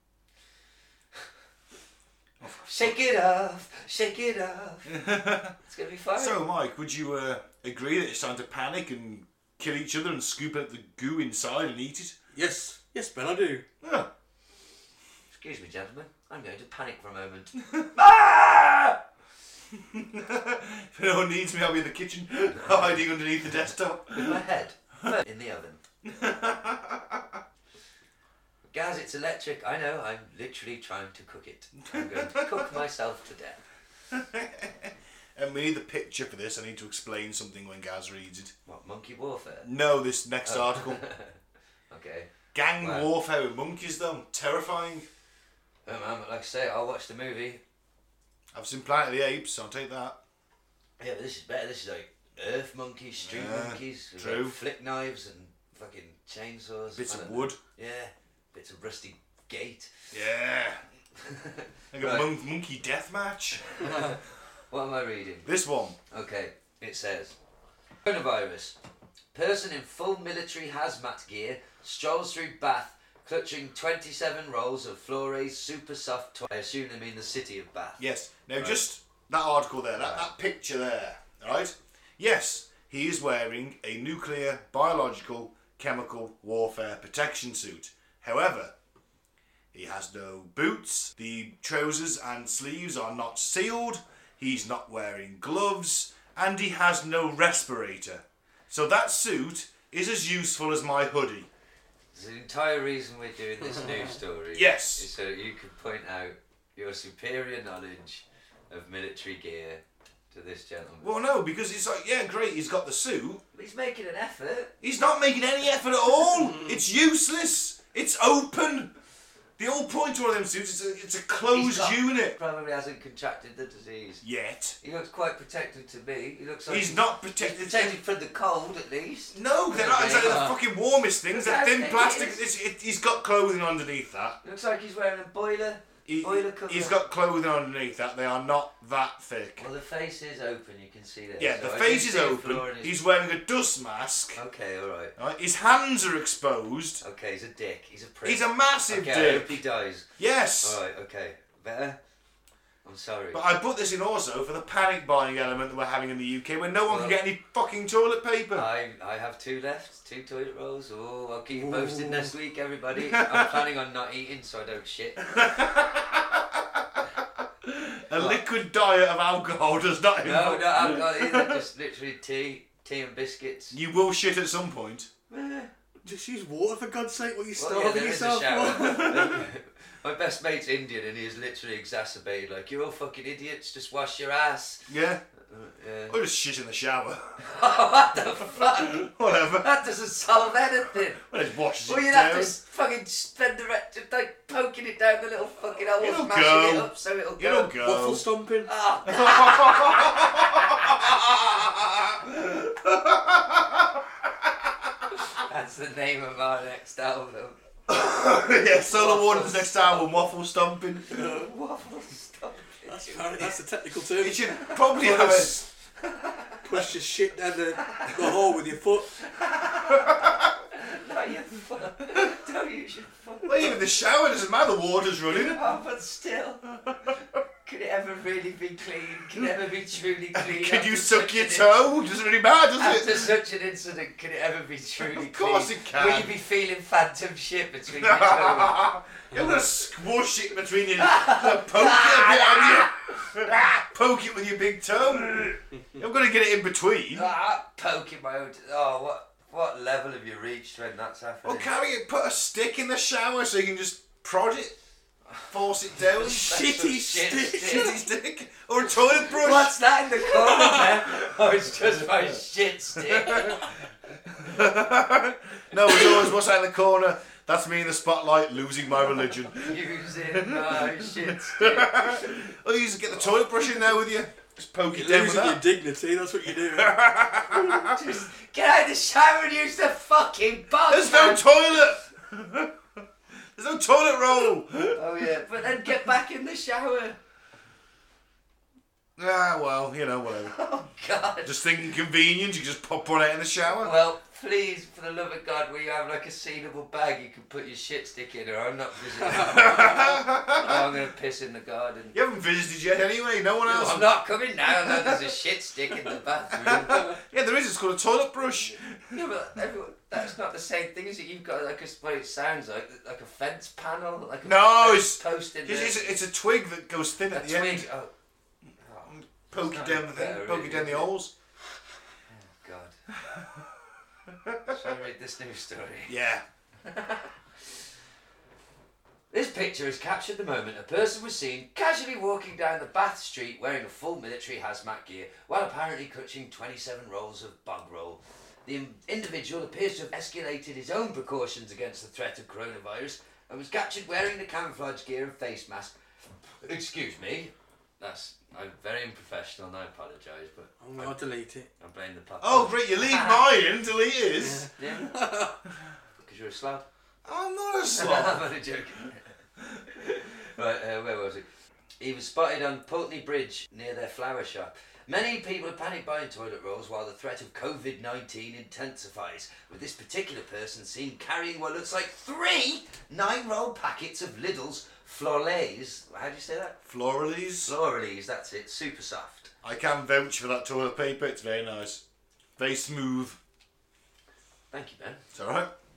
Shake it off, shake it off. it's gonna be fun. So, Mike, would you uh, agree that it's time to panic and kill each other and scoop out the goo inside and eat it? Yes, yes, Ben, I do. Huh. Excuse me, gentlemen. I'm going to panic for a moment. ah! if anyone needs me, I'll be in the kitchen, hiding underneath the desktop. With my head first in the oven. Gaz, it's electric. I know. I'm literally trying to cook it. I'm going to cook myself to death. And we need the picture for this. I need to explain something when Gaz reads it. What monkey warfare? No, this next article. Okay. Gang Oh. Wow. warfare with monkeys, though. Terrifying. Um, um, like I say, I'll watch the movie. I've seen Planet of the Apes, I'll take that. Yeah, but this is better. This is like earth monkeys, street Yeah, monkeys, with true. like flick knives and fucking chainsaws. Bits I of don't know. wood. Yeah, bits of rusty gate. Yeah. Like a Right. mon- monkey death match. What am I reading? This one. Okay, it says Coronavirus. Person in full military hazmat gear strolls through Bath clutching 27 rolls of Flores Super Soft. Tw- I assume they mean the city of Bath. Yes. Now, just that article there, that, that picture there, right? Yes, he is wearing a nuclear, biological, chemical warfare protection suit. However, he has no boots, the trousers and sleeves are not sealed, he's not wearing gloves, and he has no respirator. So that suit is as useful as my hoodie. It's the entire reason we're doing this news story. Yes. Is so that you can point out your superior knowledge of military gear to this gentleman. Well, no, because it's like, yeah, great, he's got the suit, He's making an effort. He's not making any effort at all. it's useless. It's open. The whole point to one of them suits is a, it's a He's closed got- unit. Probably hasn't contracted the disease. Yet He looks quite protected to me. He looks like he's not protected. protected from the cold at least. No, they're not exactly the fucking warmest things. They're thin plastic. Plastic is- It's, it, he's got clothing underneath that. Looks like he's wearing a boiler. He, boiler cover. he's got clothing underneath that. They are not that thick. Well, the face is open. You can see that. Yeah, the So I can face see is the open. floor and Uh, his- He's wearing a dust mask. Okay, all right. Right? His hands are exposed. Okay, he's a dick. He's a prick. He's a massive okay, Uh, I hope dick. he dies. Yes. All right. Okay. Better. I'm sorry. But I put this in also for the panic buying element that we're having in the UK where no one can get any fucking toilet paper. I, I have two left, two toilet rolls. Oh, I'll keep you posted next week, everybody. I'm planning on not eating so I don't shit. a liquid diet of alcohol does not uh, No, involve- no alcohol either. Just literally tea, tea and biscuits. You will shit at some point. Just use water for God's sake. What are you Well, yeah, starving there is a yourself for? shower. My best mate's Indian and he is literally exacerbated. Like, you're all fucking idiots, just wash your ass. Yeah? Uh, Yeah. Or just shit in the shower. what the fuck? Whatever. That doesn't solve anything. Well, it washes Well, it you'd down. have to s- fucking spend the rest of like poking it down the little fucking hole, It'll smashing it go. up so it'll go. It'll Waffle go. stomping. Ah, uh, that's the name of our next album. uh, yeah, solar water's next album, waffle stomping. Waffle stop. That's, apparently- that's the technical term. It should probably have a. Push, push your shit down the, the hole with your foot. No, you fuck. Don't use your fucking Well, even the shower doesn't matter, the water's running. mouth, but still. Could it ever really be clean? Can it ever be truly clean? Could you after suck such your an toe? Doesn't really matter, does After it? such an incident, can it ever be truly clean? Of course it can. Will you be feeling phantom shit between your toes? You're gonna squash it between your poke it a bit on your poke it with your big toe. You're gonna get it in between. ah, poking my own. oh, what what level have you reached when that's happening? Or carry it, put a stick in the shower so you can just prod it, force it down. Shitty shit stick. Shit his dick. Or a toilet brush. What's that in the corner? there? oh, it's just my shit stick. No, it's always what's out in the corner. That's me in the spotlight losing my religion. Using my shit stick. Oh, you just get the toilet brush in there with you. Just poke it You're down with losing your that. dignity. That's what you're doing. Just get out of the shower and use the fucking bath. There's no toilet. There's There's no toilet roll. Oh yeah, but then get back in the shower. ah, well, you know, whatever. Oh God. Just thinking convenience, you just pop one out in the shower. Well, please, for the love of God, will you have like a sealable bag you can put your shit stick in, or I'm not visiting. I'm gonna piss in the garden. you haven't visited yet anyway. No one No, else. I'm not coming now. No, there's a shit stick in the bathroom. Yeah, there is. It's called a toilet brush. yeah, but everyone, that's not the same thing as it. You've got like a what it sounds like, like a fence panel, like a No, fence it's post in It's, the- it's, it's a twig that goes thin a at the twig. end. Oh, Poke It's it not down the thing. fair, Poke really, it down the is it? holes. God. Shall I read this new story? Yeah. This picture has captured the moment a person was seen casually walking down the Bath street wearing a full military hazmat gear while apparently clutching 27 rolls of bug roll. The in- individual appears to have escalated his own precautions against the threat of coronavirus and was captured wearing the camouflage gear and face mask. Excuse me. That's I'm very unprofessional and I apologise, but I'm gonna delete it. I blame the pub. Oh, great. You leave mine till he is. Yeah. Because you're a slab. I'm not a slob. I'm only joking. right, uh, where was he? He was spotted on Pulteney Bridge near their flower shop. Many people are panic buying toilet rolls while the threat of COVID 19 intensifies, with this particular person seen carrying what looks like three nine roll packets of Lidl's Florales. How do you say that? Floralies. Florales, that's it, super soft. I can vouch for that toilet paper. It's very nice. Very smooth. Thank you, Ben. It's alright.